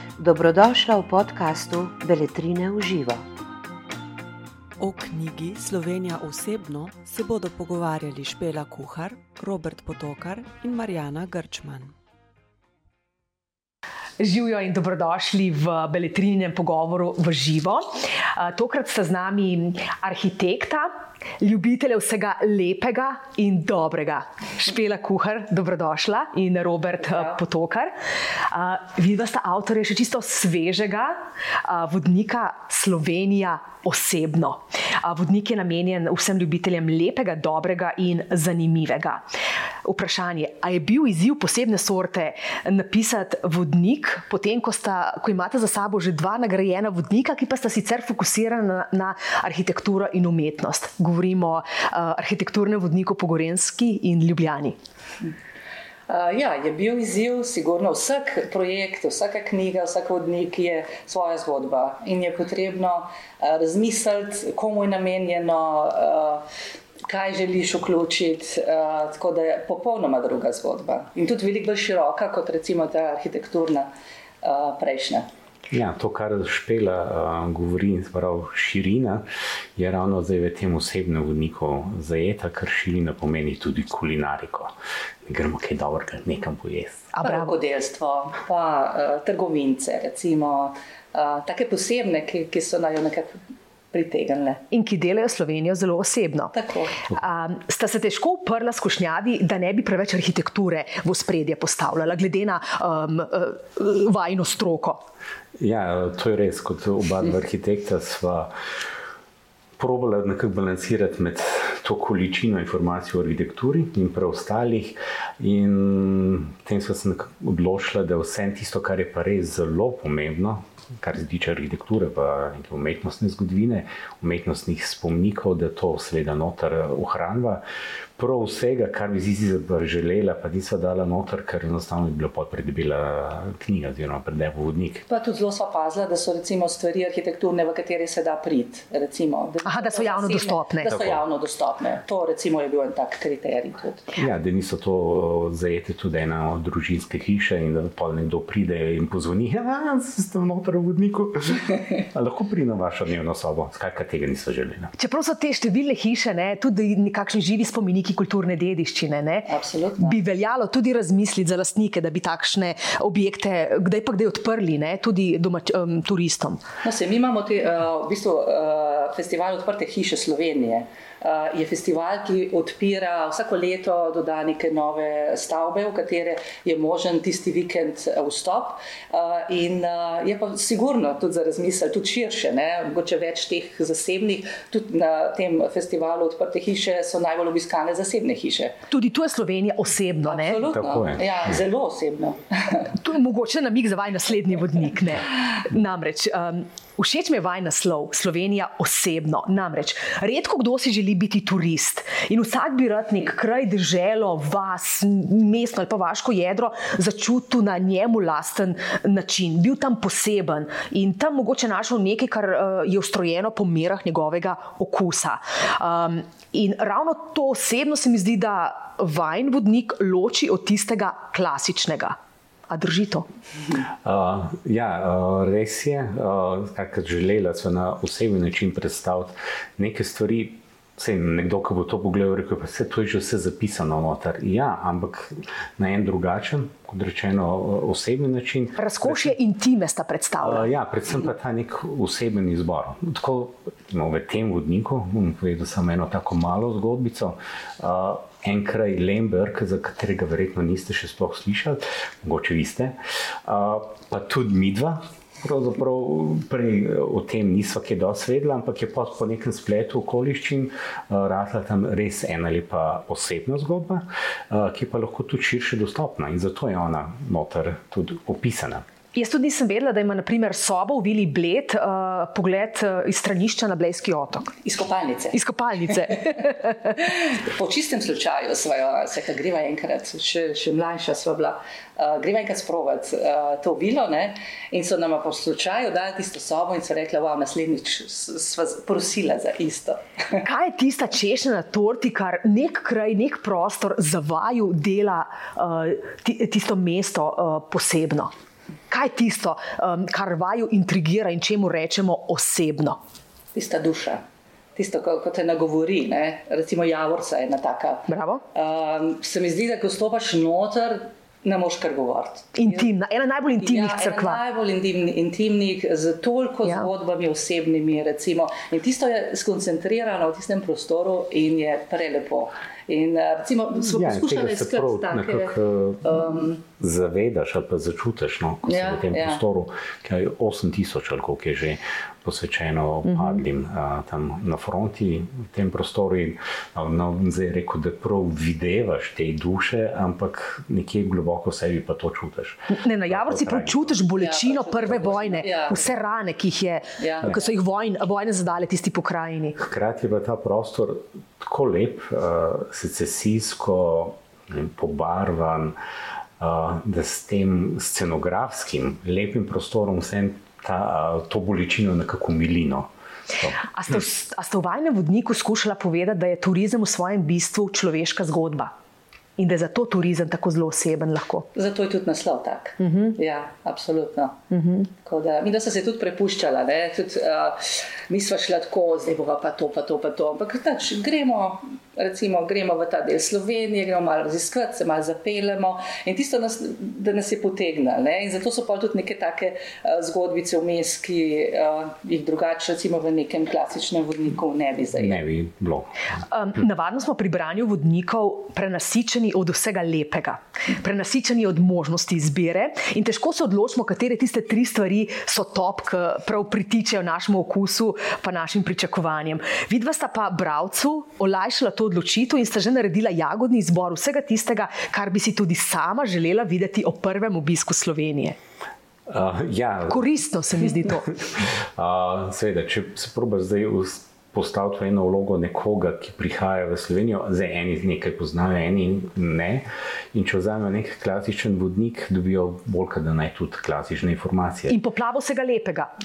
dobrodošla v podkastu Beletrine v živo. O knjigi Slovenija osebno se bodo pogovarjali Špela Kuhar, Robert Potokar in Marijana Grčman. Živijo in dobrodošli v Beletrinem pogovoru v živo. Tokrat sta z nami arhitekta, ljubiteljev vsega lepega in dobrega. Špela Kuhar, dobrodošla in Robert ja. Potokar. Uh, Vidva sta avtorja še čisto svežega uh, vodnika Slovenija osebno. Uh, vodnik je namenjen vsem ljubiteljem lepega, dobrega in zanimivega. Vprašanje, a je bil izziv posebne sorte napisati vodnik, potem ko, sta, ko imate za sabo že dva nagrajena vodnika, ki pa sta sicer fokusirana na, na arhitekturo in umetnost? Govorimo o uh, arhitekturnem vodniku po Gorenski in Ljubljani. Uh, ja, je bil izziv, sigurno vsak projekt, vsaka knjiga, vsak vodnik je svoja zgodba in je potrebno uh, razmisliti, komu je namenjeno, uh, kaj želiš vključiti. Uh, tako da je popolnoma druga zgodba in tudi veliko bolj široka kot recimo ta arhitekturna uh, prejšnja. Ja, to, kar špela uh, govori, pravi širina, je ravno zdaj v tem osebnem vodniku zajeta, ker širina pomeni tudi kulinariko. Ne gremo kaj dobrega, nekam pojesti. Pravgodelstvo, pa uh, trgovince, recimo, uh, take posebne, ki, ki so naj nekako. Pritegnile. In ki delajo Slovenijo zelo osebno. Um, sta se težko uprla skušnjavi, da ne bi preveč arhitekture v spredje postavljala, glede na um, uh, vajno stroko? Ja, to je res, kot oba dva arhitekta sva probala nekako balansirati med to količino informacij o arhitekturi in preostalih. In tem smo se odločili, da vse tisto, kar je pa res zelo pomembno, kar se tiče arhitekture, pa tudi umetnostne zgodovine, umetnostnih spomnikov, da to seveda noter ohranjava prav vsega, kar bi zizi želela, pa niso dala noter, ker enostavno je bila predebela knjiga, oziroma predebel vodnik. Pa tudi zelo so opazila, da so recimo stvari arhitekturne, v kateri se da priti. Recimo, da, Aha, da so javno zasebne, dostopne. Da so Tako. javno dostopne. To recimo je bil en tak kriterij. Tudi. Ja, da niso to zajete tudi ena od družinske hiše in da pa nekdo pride in pozvoni, da ja, ste noter v vodniku. lahko pride na vašo dnevno sobo, skratka tega niso želeli. Čeprav so te številne hiše, ne, tudi nekakšni živi spominiki, neki kulturne dediščine. Bi veljalo tudi razmisliti za lastnike, da bi takšne objekte kdaj pa kdaj odprli, ne? tudi domač, um, turistom. No, se, mi imamo te, uh, v bistvu, uh, festival odprte hiše Slovenije. Eh, je festival, ki odpira vsako leto doda neke nove stavbe, v katere je možen tisti vikend eh, vstop. Eh, in je pa sigurno tudi za razmisel, tudi širše, ne? mogoče več teh zasebnih, tudi na tem festivalu odprte hiše so najbolj obiskane zasebne hiše. Tudi tu je Slovenija osebno, ne? Absolutno. Ja, zelo osebno. to je mogoče namig za vaj naslednji vodnik. Ne? Namreč. Um, Všeč mi je vaj naslov Slovenija osebno. Namreč, redko kdo si želi biti turist in vsak bi rad nek kraj, državo, vas, mesto ali pa vaško jedro začutil na njemu lasten način, bil tam poseben in tam mogoče našel nekaj, kar uh, je ustrojeno po merah njegovega okusa. Um, in ravno to osebno se mi zdi, da vajn vodnik loči od tistega klasičnega. A drži to? Uh, ja, uh, res je. Uh, želela sem na osebni način predstaviti nekaj stvari. Sej, nekdo, ki bo to pogledal, rekel, da je to že vse zapisano noter. Ja, ampak na en drugačen, kot rečeno, osebni način. Razkošje intime sta predstavljena. Uh, ja, predvsem pa ta nek osebni izbor. Tako, no, v tem vodniku bom povedal samo eno tako malo zgodbico. Uh, en kraj Lemberg, za katerega verjetno niste še sploh slišali, mogoče viste, pa tudi midva. Pravzaprav prej o tem nismo kaj dosti vedeli, ampak je po, po nekem spletu okoliščin uh, rasla tam res ena lepa osebna zgodba, uh, ki pa lahko tudi širše dostopna in zato je ona noter tudi opisana. Jaz tudi nisem vedela, da ima naprimer sobo v Vili Bled uh, pogled uh, iz stranišča na Blejski otok. Iz kopalnice. Iz kopalnice. po čistem slučaju jo, se greva enkrat, še, še mlajša smo bila, uh, greva enkrat sprovat uh, to vilo ne? in so nam po slučaju dali tisto sobo in so rekla, wow, naslednjič sva prosila za isto. kaj je tista češnja na torti, kar nek kraj, nek prostor za vaju dela uh, tisto mesto uh, posebno? Kaj je tisto, um, kar vaju intrigira in čemu rečemo osebno? Tista duša. Tisto, ko te nagovori, ne? recimo Javorca je ena taka. Um, se mi zdi, da ko stopaš noter, ne moš kar govoriti. Intimna, ena najbolj intimnih ja, crkva. Najbolj intimni, intimnih, z toliko ja. zgodbami osebnimi. Recimo. In tisto je skoncentrirano v tistem prostoru in je prelepo. In, uh, recimo, smo ja, poskušali iskati take. Um, zavedaš ali pa začutiš, no, ko ja, si v tem ja. prostoru, ki je 8000 ali koliko je že posvečeno mhm. padlim uh -huh. uh, tam na fronti v tem prostoru. In, uh, no, zdaj rekel, da prav videvaš te duše, ampak nekje globoko v sebi pa to čutiš. Ne, na Javorci prav čutiš bolečino ja, prve vojne, ja. vse rane, ki, je, ja. ki so jih vojn, vojne zadale tisti pokrajini. Hkrati je pa ta prostor tako lep, uh, secesijsko, pobarvan da s tem scenografskim, lepim prostorom vsem ta, to bolečino nekako milino. A ste, a ste v vajnem vodniku skušali povedati, da je turizem v svojem bistvu človeška zgodba? In da je zato turizem tako zelo oseben. Lahko. Zato je tudi naslov tak. Uh mhm. -huh. Ja, absolutno. Uh mhm. -huh. da, mi, da so se tudi prepuščali, tudi, uh, mi smo šli tako, zdaj bo pa to, pa to, pa to. Ampak tač, gremo, recimo, gremo v ta del Slovenije, gremo malo raziskovati, se malo zapeljemo in tisto, nas, da nas je potegnilo. In zato so pa tudi neke take uh, zgodbice vmes, ki uh, jih drugače, recimo v nekem klasičnem vodniku, ne bi zajeli. Ne bi bilo. Um, navadno smo pri branju vodnikov prenasičeni prenasičeni od vsega lepega, prenasičeni od možnosti izbire in težko se odločimo, katere tiste tri stvari so top, ki prav pritičejo našemu okusu, pa našim pričakovanjem. Vidva sta pa bravcu olajšala to odločitev in sta že naredila jagodni izbor vsega tistega, kar bi si tudi sama želela videti o prvem obisku Slovenije. Uh, ja. Koristno se mi zdi to. uh, seveda, če se probiš zdaj postaviti v eno vlogo nekoga, ki prihaja v Slovenijo, zdaj eni nekaj poznajo, eni ne. In če vzamejo nek klasičen vodnik, dobijo bolj, da naj tudi klasične informacije. In poplavo vsega lepega.